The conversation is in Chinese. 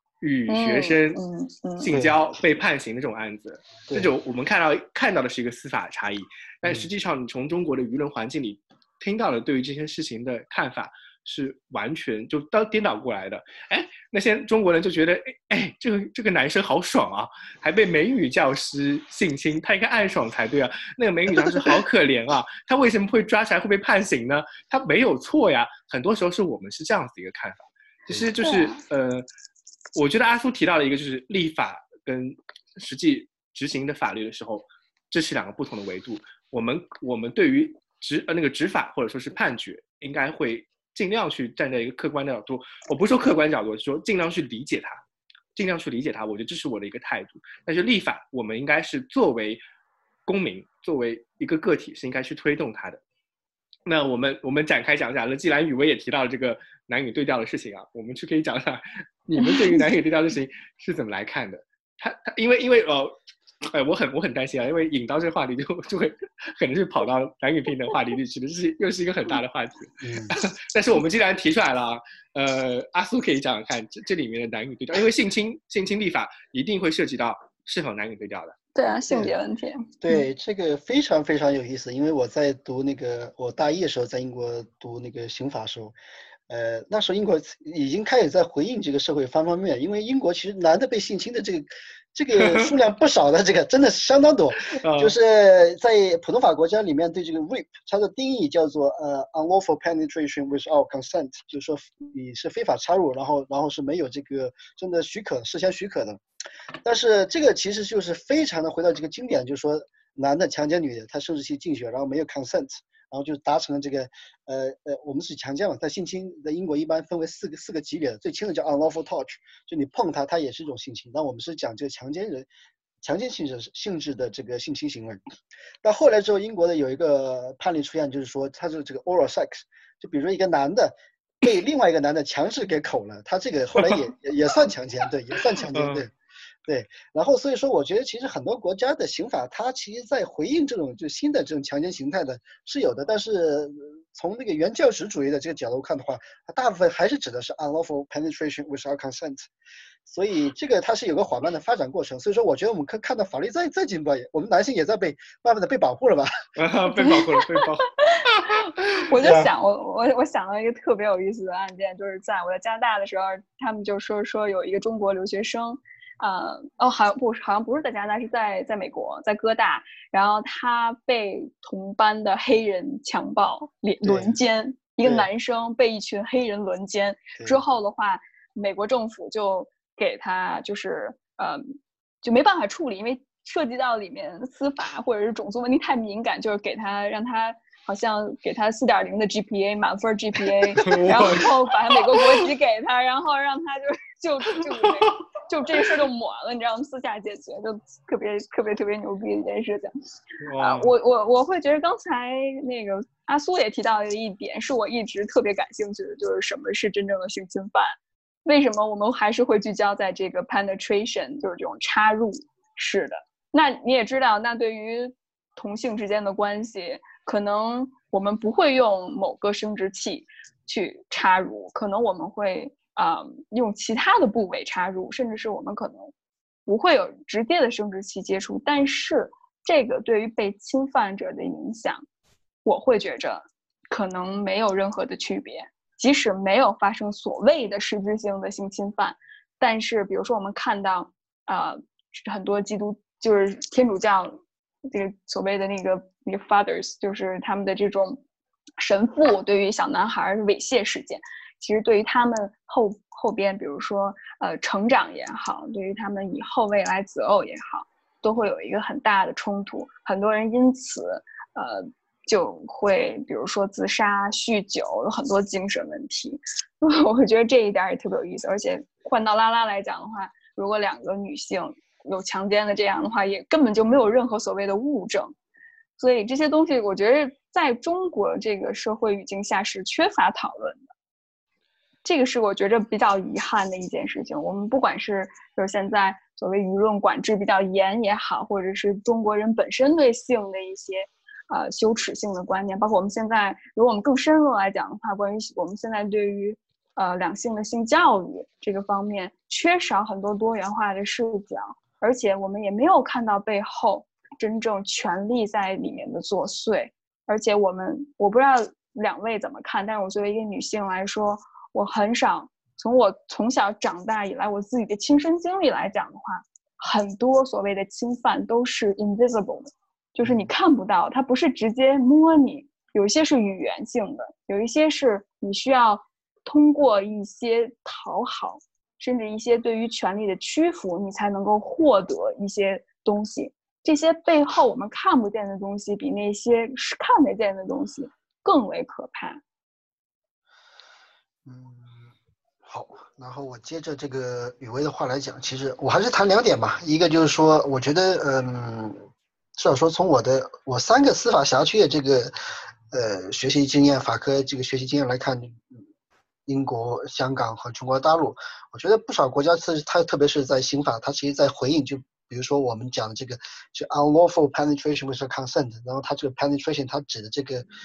与学生性交被判刑的这种案子。这种我们看到看到的是一个司法差异，但实际上你从中国的舆论环境里听到了对于这些事情的看法。是完全就倒颠倒过来的，哎，那些中国人就觉得，哎哎，这个这个男生好爽啊，还被美女教师性侵，他应该暗爽才对啊。那个美女教师好可怜啊，他为什么会抓起来会被判刑呢？他没有错呀。很多时候是我们是这样子一个看法，其实就是呃，我觉得阿苏提到了一个就是立法跟实际执行的法律的时候，这是两个不同的维度。我们我们对于执呃那个执法或者说是判决，应该会。尽量去站在一个客观的角度，我不说客观角度，说尽量去理解它，尽量去理解它。我觉得这是我的一个态度。但是立法，我们应该是作为公民，作为一个个体，是应该去推动它的。那我们我们展开讲讲。那既然雨薇也提到了这个男女对调的事情啊，我们去可以讲讲 你们对于男女对调的事情是怎么来看的？他他因为因为呃。哎，我很我很担心啊，因为引到这个话题就就会可能是跑到男女平等话题里去的，这是又是一个很大的话题。嗯，但是我们既然提出来了，呃，阿苏可以讲讲看这这里面的男女对调，因为性侵性侵立法一定会涉及到是否男女对调的。对啊，性别问题。对，这个非常非常有意思，因为我在读那个我大一的时候在英国读那个刑法时候。呃，那时候英国已经开始在回应这个社会方方面面，因为英国其实男的被性侵的这个这个数量不少的，这个真的是相当多。就是在普通法国家里面，对这个 rape 它的定义叫做呃 unlawful penetration without consent，就是说你是非法插入，然后然后是没有这个真的许可、事先许可的。但是这个其实就是非常的回到这个经典，就是说男的强奸女的，他生殖器进去，然后没有 consent。然后就达成了这个，呃呃，我们是强奸嘛，在性侵在英国一般分为四个四个级别的，最轻的叫 unlawful touch，就你碰它，它也是一种性侵。那我们是讲这个强奸人，强奸性质性质的这个性侵行为。到后来之后，英国的有一个判例出现，就是说他是这个 oral sex，就比如说一个男的被另外一个男的强制给口了，他这个后来也也算强奸，对，也算强奸，对。对，然后所以说，我觉得其实很多国家的刑法，它其实在回应这种就新的这种强奸形态的是有的，但是从那个原教旨主义的这个角度看的话，它大部分还是指的是 unlawful penetration without consent，所以这个它是有个缓慢的发展过程。所以说，我觉得我们可看到法律在在进步，我们男性也在被慢慢的被保护了吧？被保护了，被保护。我就想，我我我想到一个特别有意思的案件，就是在我在加拿大的时候，他们就说说有一个中国留学生。呃哦，好像不是，好像不是在加拿大，是在在美国，在哥大。然后他被同班的黑人强暴、轮轮奸，一个男生被一群黑人轮奸之后的话，美国政府就给他就是呃，就没办法处理，因为涉及到里面司法或者是种族问题太敏感，就是给他让他。好像给他四点零的 GPA 满分 GPA，然后把美国国籍给他，然后让他就就就 就这事就抹了，你知道吗？私下解决就特别特别特别牛逼的一件事情。啊，我我我会觉得刚才那个阿苏也提到的一点，是我一直特别感兴趣的，就是什么是真正的性侵犯？为什么我们还是会聚焦在这个 penetration，就是这种插入式的？那你也知道，那对于同性之间的关系。可能我们不会用某个生殖器去插入，可能我们会啊用其他的部位插入，甚至是我们可能不会有直接的生殖器接触。但是这个对于被侵犯者的影响，我会觉着可能没有任何的区别。即使没有发生所谓的实质性的性侵犯，但是比如说我们看到啊很多基督就是天主教这个所谓的那个。那个 fathers 就是他们的这种神父，对于小男孩猥亵事件，其实对于他们后后边，比如说呃成长也好，对于他们以后未来择偶也好，都会有一个很大的冲突，很多人因此呃就会比如说自杀、酗酒，有很多精神问题。我觉得这一点也特别有意思。而且换到拉拉来讲的话，如果两个女性有强奸的这样的话，也根本就没有任何所谓的物证。所以这些东西，我觉得在中国这个社会语境下是缺乏讨论的。这个是我觉着比较遗憾的一件事情。我们不管是就是现在所谓舆论管制比较严也好，或者是中国人本身对性的一些呃羞耻性的观念，包括我们现在如果我们更深入来讲的话，关于我们现在对于呃两性的性教育这个方面，缺少很多多元化的视角，而且我们也没有看到背后。真正权力在里面的作祟，而且我们我不知道两位怎么看，但是我作为一个女性来说，我很少从我从小长大以来我自己的亲身经历来讲的话，很多所谓的侵犯都是 invisible 的，就是你看不到，它不是直接摸你，有一些是语言性的，有一些是你需要通过一些讨好，甚至一些对于权力的屈服，你才能够获得一些东西。这些背后我们看不见的东西，比那些是看得见的东西更为可怕。嗯，好，然后我接着这个雨薇的话来讲，其实我还是谈两点吧。一个就是说，我觉得，嗯，至少说从我的我三个司法辖区的这个呃学习经验，法科这个学习经验来看，英国、香港和中国大陆，我觉得不少国家是它特别是在刑法，它其实在回应就。比如说，我们讲的这个就 unlawful penetration with consent，然后它这个 penetration 它指的这个，